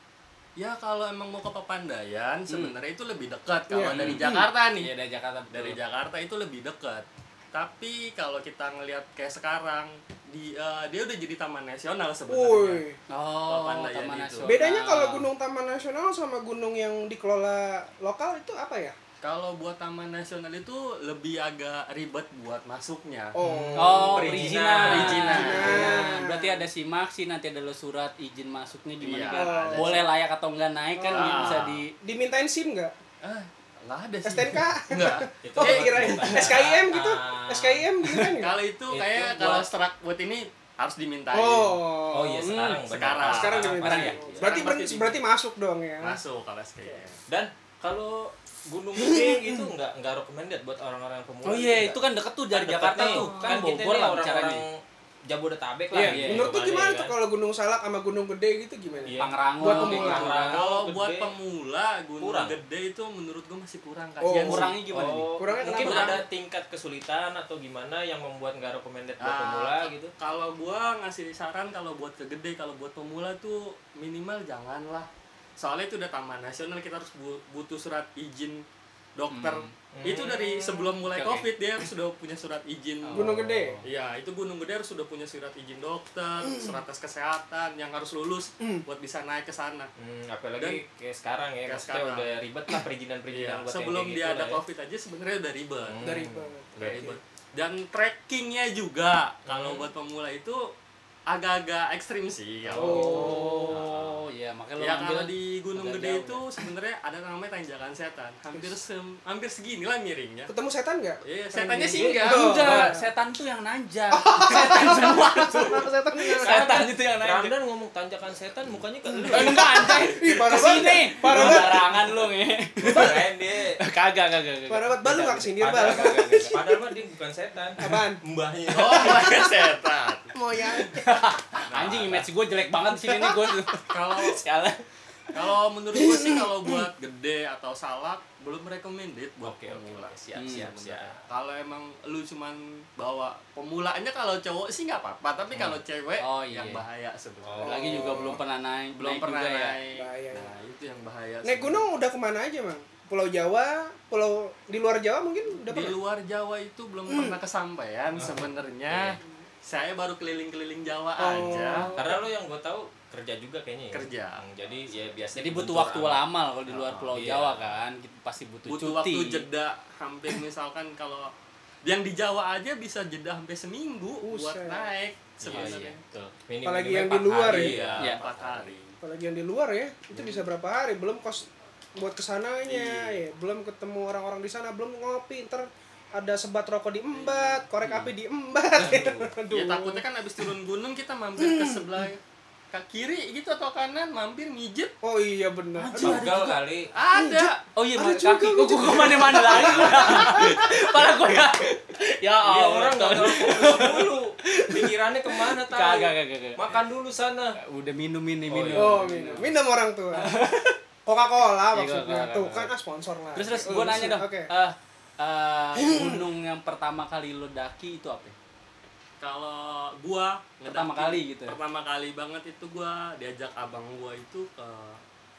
Ya kalau emang mau ke Papandayan sebenarnya itu lebih dekat kalau Hmm. Iya. dari Jakarta nih. Iya, dari Jakarta. betul. dari Jakarta itu lebih dekat. Tapi kalau kita ngelihat kayak sekarang di eh, dia udah jadi taman nasional sebenarnya. Woi. Oh, Papandayan Taman itu. Nasional. Bedanya kalau gunung taman nasional sama gunung yang dikelola lokal itu apa ya? Kalau buat taman nasional itu lebih agak ribet buat masuknya. Oh. Oh, Perizinan. perizinan. Perizinan. Perizinan. Berarti ada simak sih nanti ada lo surat izin masuknya gimana Iya, kan. Oh, ada Boleh layak atau enggak naik kan Ah. bisa di Dimintain SIM nggak? Ah, nggak ada sih. STNK? Enggak. Itu Oh, buat kirain. bukan. SKIM gitu? Ah. SKIM gitu kan nggak? Kalau itu Itu kayak buat- kalau struk buat ini harus dimintain. Oh. Hmm. Oh iya sekarang. benar. sekarang. Sekarang Sekarang dimintain. ya? Berarti Sekarang pasti berarti masuk dong ya. Masuk kalau SKIM. Dan kalau gunung gede gitu nggak nggak recommended buat orang-orang pemula. Oh iya, itu kan deket tuh dari Jakarta tuh. Kan Bogor lah orang-orang bicaranya. Jabodetabek lah. Iya, Iya, menurut tuh tuh gimana tuh kalau gunung salak sama gunung gede gitu gimana? Iya. Pangrango, Buat pemula. kayak gitu. Kalau Gede. buat pemula gunung Kurang. gede itu menurut gua masih kurang Oh, kajian. sih. kurangnya gimana nih? Oh, Kurangnya mungkin kenapa? ada tingkat kesulitan atau gimana yang membuat nggak recommended buat Ah, pemula gitu. Kalau gua ngasih saran kalau buat ke gede, kalau buat pemula tuh minimal janganlah. Soalnya itu udah taman nasional kita harus bu- butuh surat izin dokter. Hmm. Itu dari sebelum mulai Oke, oke. Covid dia sudah punya surat izin. Oh. Gunung gede. Iya, itu Gunung Gede harus sudah punya surat izin dokter, surat tes kesehatan yang harus lulus buat bisa naik ke sana. Hmm, apalagi kayak sekarang ya, kayak maksudnya sekarang. udah ribet lah perizinan-perizinan Iya, buat yang sebelum kayak dia gitu ada lah ya. Covid aja sebenarnya udah ribet. Hmm. Dari banget. Udah Oke. ribet. Dan trekkingnya juga kalau Hmm. buat pemula itu agak-agak ekstrim sih. Oh. kalau Oh. Oh, iya makanya lo ya ngambil kalau di Gunung agak Gede jauh ya. itu sebenarnya ada namanya tanjakan setan. Hampir sem- hampir segini lah miringnya. Ketemu setan nggak? Iya, setannya Tanjakan. sih enggak. Iya. Enggak, setan tuh yang nanjak. setan semua. setan nggak? Setan itu yang nanjak. Ramdan ngomong tanjakan setan mukanya ke lu. Eh, Enggak anjay. Ih, parah Kesini. banget. Parah banget. Barangan lu nge. Keren deh. Kagak, kagak, kagak. Parah banget. Balu nggak kesini, Bal. Padahal, padahal mah dia bukan setan. Apaan? Mbahnya. Oh, bukan setan. Mau yang Anjing image gue jelek banget sini nih gue. Kalau Sialan. kalau menurut gue sih kalau buat gede atau salak belum recommended buat Oke, oke. pemula. Siap, Hmm, siap, Sebenarnya. siap. Kalau emang lu cuman bawa pemulaannya kalau cowok sih nggak apa-apa, tapi kalau cewek Oh, iya. yang bahaya sebenarnya. Hmm. Oh. Lagi juga belum pernah naik, Belum naik pernah juga ya. naik. Bahaya. Nah, itu yang bahaya. naik sebenarnya. gunung udah kemana aja mang? Pulau Jawa, pulau di luar Jawa mungkin udah di pernah. Hmm. luar Jawa itu belum pernah Oh, kesampaian sebenarnya. Saya baru keliling-keliling Jawa Oh. aja. Karena lo yang gue tahu kerja juga kayaknya ya Kerja. Hmm, jadi ya biasanya Jadi butuh kebentur waktu sama- lama lah kalau di luar Oh, Pulau iya. Jawa kan, Gitu, pasti butuh, butuh cuti. waktu jeda hampir misalkan kalau yang di Jawa aja bisa jeda hampir seminggu buat Buset. naik Iya, iya, sebenarnya. betul. Minim- Apalagi minimnya yang di empat luar hari, ya. ya. Iya. Empat hari. apalagi yang di luar ya itu bisa berapa hari belum kos buat kesananya ya Iya. belum ketemu orang-orang di sana belum ngopi ntar ada sebat rokok Iya. diembat korek api diembat Aduh. Ya takutnya kan abis turun gunung kita mampir ke sebelah ke kiri gitu atau kanan mampir mijet oh iya benar Aduh, Pegel kali. ada Oh iya, Ada malah kaki juga, kok wujud. kemana-mana lagi. Pala gue ya. Iya, Ya Dia Allah, Iya, orang nggak Ton. tahu fokus dulu. Pikirannya kemana tahu? Kagak, kagak, kagak. Makan dulu sana. Udah minum ini, Oh, minum. oh minum minum orang tua Coca-Cola Iya, maksudnya Coca-Cola. tuh kan ah, sponsor lah Terus terus Oh, gue nanya bisa. dong. oke eh, eh, gunung yang pertama kali lo daki itu Iya, apa? kalau gua Pertama ngedaki- kali gitu ya? pertama kali banget itu gua diajak abang gua itu ke